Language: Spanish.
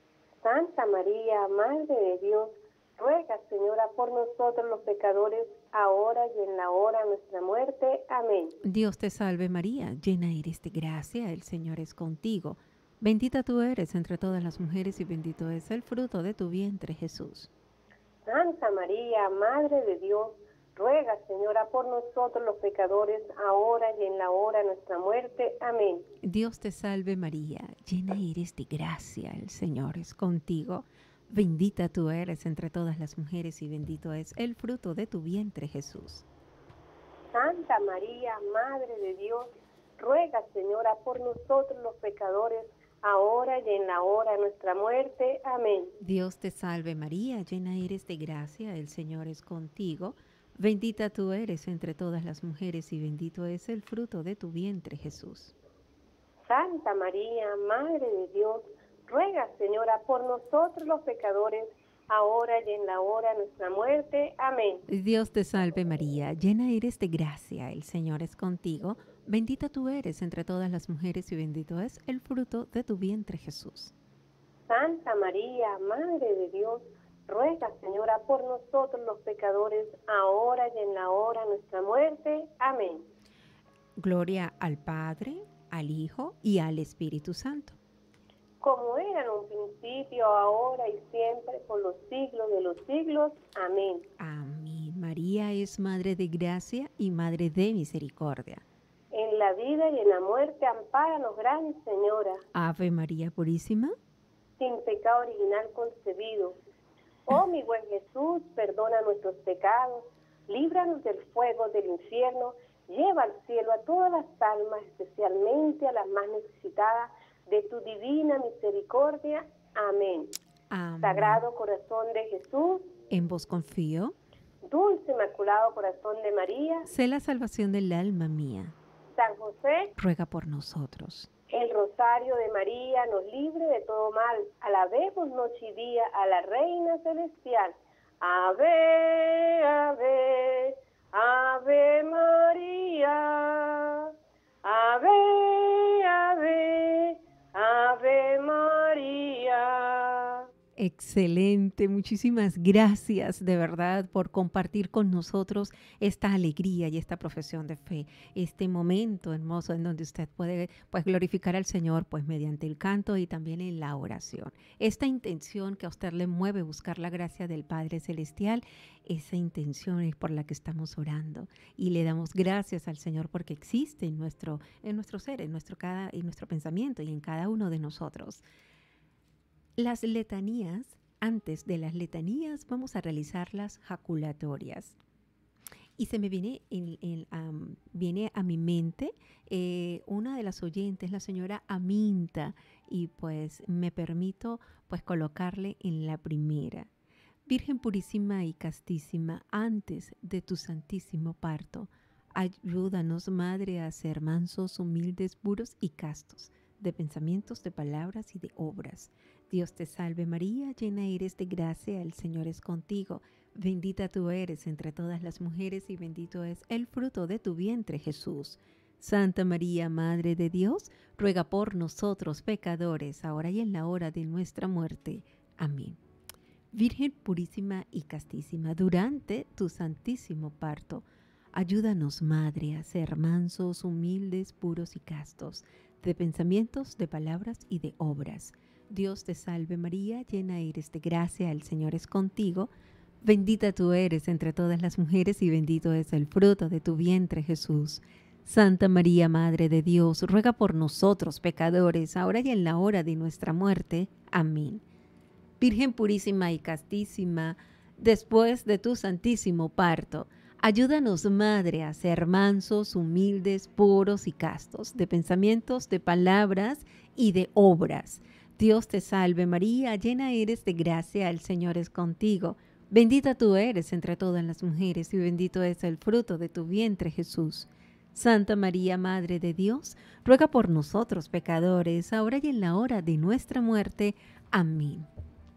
Santa María, Madre de Dios, ruega, Señora, por nosotros los pecadores, ahora y en la hora de nuestra muerte. Amén. Dios te salve María, llena eres de gracia, el Señor es contigo. Bendita tú eres entre todas las mujeres y bendito es el fruto de tu vientre Jesús. Santa María, Madre de Dios, ruega Señora por nosotros los pecadores, ahora y en la hora de nuestra muerte. Amén. Dios te salve María, llena eres de gracia, el Señor es contigo. Bendita tú eres entre todas las mujeres y bendito es el fruto de tu vientre Jesús. Santa María, Madre de Dios, ruega Señora por nosotros los pecadores, ahora y en la hora de nuestra muerte. Amén. Dios te salve María, llena eres de gracia, el Señor es contigo. Bendita tú eres entre todas las mujeres y bendito es el fruto de tu vientre Jesús. Santa María, Madre de Dios, ruega Señora por nosotros los pecadores, ahora y en la hora de nuestra muerte. Amén. Dios te salve María, llena eres de gracia, el Señor es contigo. Bendita tú eres entre todas las mujeres y bendito es el fruto de tu vientre Jesús. Santa María, Madre de Dios, ruega Señora por nosotros los pecadores, ahora y en la hora de nuestra muerte. Amén. Gloria al Padre, al Hijo y al Espíritu Santo. Como era en un principio, ahora y siempre, por los siglos de los siglos. Amén. Amén. María es Madre de Gracia y Madre de Misericordia en la vida y en la muerte, ampáranos, gran Señora. Ave María Purísima. Sin pecado original concebido. Oh mi buen Jesús, perdona nuestros pecados, líbranos del fuego del infierno, lleva al cielo a todas las almas, especialmente a las más necesitadas de tu divina misericordia. Amén. Amén. Sagrado corazón de Jesús. En vos confío. Dulce Inmaculado Corazón de María. Sé la salvación del alma mía. San José, ruega por nosotros. El rosario de María nos libre de todo mal. Alabemos noche y día a la Reina Celestial. Ave, ave, ave María. Ave, ave, ave María. Excelente, muchísimas gracias de verdad por compartir con nosotros esta alegría y esta profesión de fe, este momento hermoso en donde usted puede pues glorificar al Señor pues mediante el canto y también en la oración. Esta intención que a usted le mueve buscar la gracia del Padre celestial, esa intención es por la que estamos orando y le damos gracias al Señor porque existe en nuestro en nuestro ser, en nuestro cada en nuestro pensamiento y en cada uno de nosotros. Las letanías, antes de las letanías vamos a realizar las jaculatorias. Y se me viene, viene a mi mente eh, una de las oyentes, la señora Aminta, y pues me permito pues colocarle en la primera. Virgen purísima y castísima, antes de tu santísimo parto, ayúdanos, Madre, a ser mansos, humildes, puros y castos, de pensamientos, de palabras y de obras Dios te salve María, llena eres de gracia, el Señor es contigo. Bendita tú eres entre todas las mujeres y bendito es el fruto de tu vientre Jesús. Santa María, Madre de Dios, ruega por nosotros pecadores, ahora y en la hora de nuestra muerte. Amén. Virgen purísima y castísima, durante tu santísimo parto, ayúdanos, Madre, a ser mansos, humildes, puros y castos, de pensamientos, de palabras y de obras Dios te salve María, llena eres de gracia, el Señor es contigo. Bendita tú eres entre todas las mujeres y bendito es el fruto de tu vientre Jesús. Santa María, Madre de Dios, ruega por nosotros pecadores, ahora y en la hora de nuestra muerte. Amén. Virgen purísima y castísima, después de tu santísimo parto, ayúdanos, Madre, a ser mansos, humildes, puros y castos, de pensamientos, de palabras y de obras Dios te salve María, llena eres de gracia, el Señor es contigo. Bendita tú eres entre todas las mujeres y bendito es el fruto de tu vientre Jesús. Santa María, Madre de Dios, ruega por nosotros pecadores, ahora y en la hora de nuestra muerte. Amén.